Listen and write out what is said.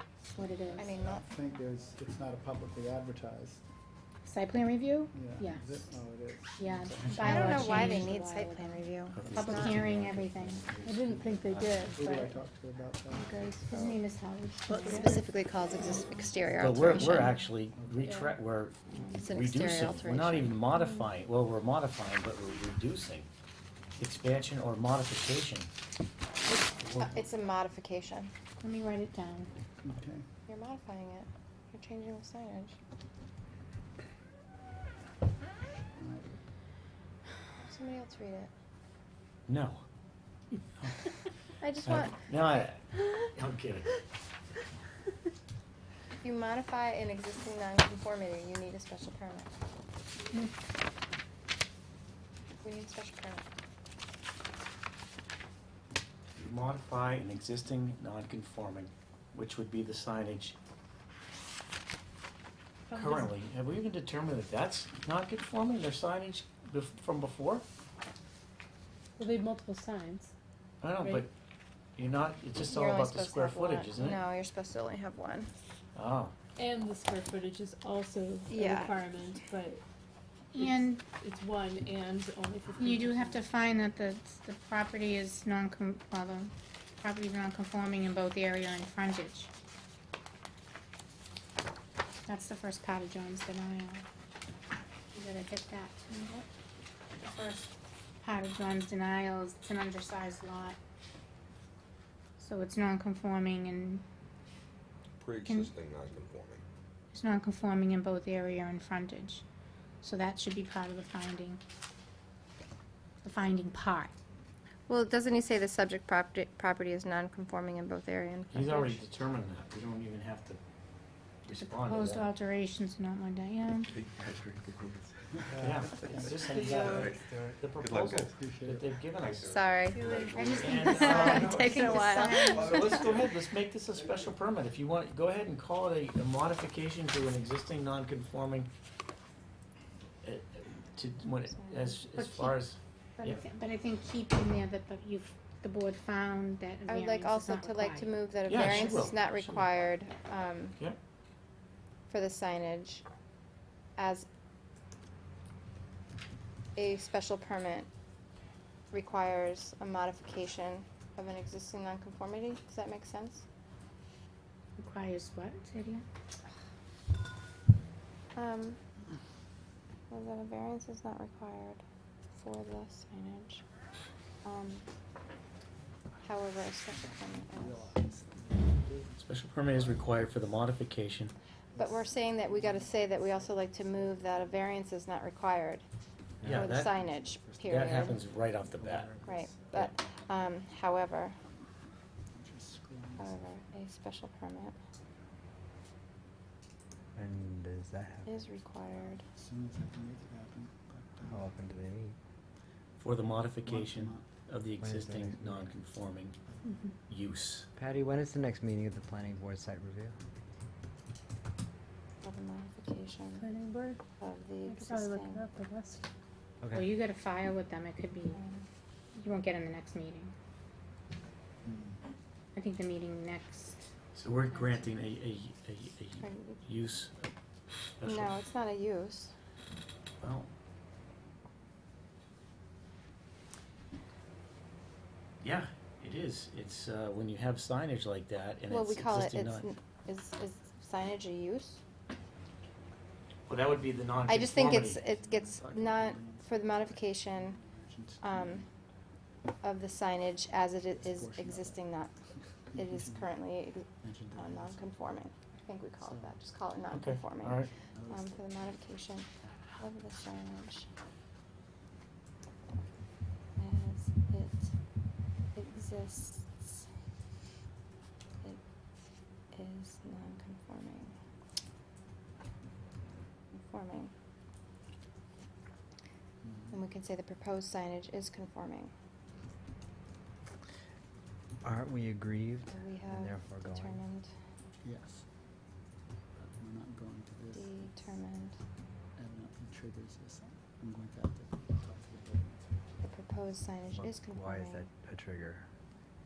what it is. I mean, I not, think there's, it's not a publicly advertised, Site plan review? yeah. Yeah. Is it? Oh, it is. Yeah, Okay. I don't know bylaw why they change, the need bylaw site would plan have- review. Public hearing, everything. I didn't think they did, Who do I but. talk to about that? His name is Howard. Well, it Schultz. specifically calls exis- exterior But we're, alteration. we're actually retra, we're It's an exterior reducing, we're not alteration. even modifying, well, we're modifying, but we're reducing expansion or modification. Uh, It's a modification. Let me write it down. Okay. You're modifying it. You're changing the signage. Somebody else read it. No. I just I- want, Uh, No, I, I'm kidding. if you modify an existing nonconformity, you need a special permit. We need a special permit. Modify an existing non-conforming, which would be the signage currently. Have we even determined that that's not conforming, their signage bef- from before? Well, they have multiple signs. I don't know, but Right. you're not, it's just all You're only about the supposed to square have one. footage, isn't it? No, you're supposed to only have one. Oh, And the square footage is also a Yeah. requirement, but And it's one and only fifteen. you do have to find that the, the property is non-com, well, the property's non-conforming in both area and frontage. That's the first part of John's denial. You gotta hit that. The first part of John's denial is it's an undersized lot. So it's non-conforming and, Pre-existing non-conforming. it's non-conforming in both area and frontage. So that should be part of the finding. The finding part. Well, doesn't he say the subject property, property is non-conforming in both area and he's already determined that, we don't even have to The respond to proposed that. alterations are not modified. Yeah, Okay. it's just Thank you. the, uh, Alright, alright. The Good luck, proposal guys. Appreciate that it. they've given us. Sorry. I just need And, to sign. uh, Taking a while. So let's go ahead, let's make this a special permit, if you want, go ahead and call it a, a modification to an existing non-conforming, uh, uh, to, when, it- as, as But far as, But I Yeah. thi- But I think keep in there that, but you've, the board found that a I would variance like is also not to like to required. move that a Yeah, she variance will. is not She will. required, um, Yeah. for the signage as a special permit requires a modification of an existing nonconformity, does that make sense? Requires what, say it again? Um, well, then a variance is not required for the signage. Um, however, a special permit is. Realize. special permit is required for the modification. But we're saying that we gotta say that we also like to move that a variance is not required Yeah, for the that- signage, period. That happens right off the bat. Right, but, um, however, Just scrolling this. however, a special permit And does that happen? is required. As soon as I can make it happen, but, uh, Oh, How often do they meet? For the once a modification month. of the When is the existing next meeting? non-conforming use. Patty, when is the next meeting of the planning board site review? For the modification Planning board, of I the could probably look it existing. up, the list. Well, Okay. you gotta file with them, it could be, um, you won't get in the next meeting. Hmm. I think the meeting next, So we're granting a, a, a, or- a use special. No, it's not a use. Well. Yeah, it is. It's, uh, when you have signage like that and Well, it's we call it, existing it's, non. n- is, is signage a use? Well, that would be the non I just think it's, it gets not, for the modification, um, of the signage as it i- is existing, not, it is currently Mentioned uh, that. non-conforming. I think we call it that, just call it Okay, non-conforming. all right. Um, for the modification of the signage as it exists, it is non-conforming. Conforming, hmm. and we can say the proposed signage is conforming. Aren't we aggrieved So we and have therefore going? determined, Yes. But We're not going to this. determined And nothing triggers this. I'm going to have to talk to the building. inspector. the proposed signage Wha- is Why is conforming that a trigger?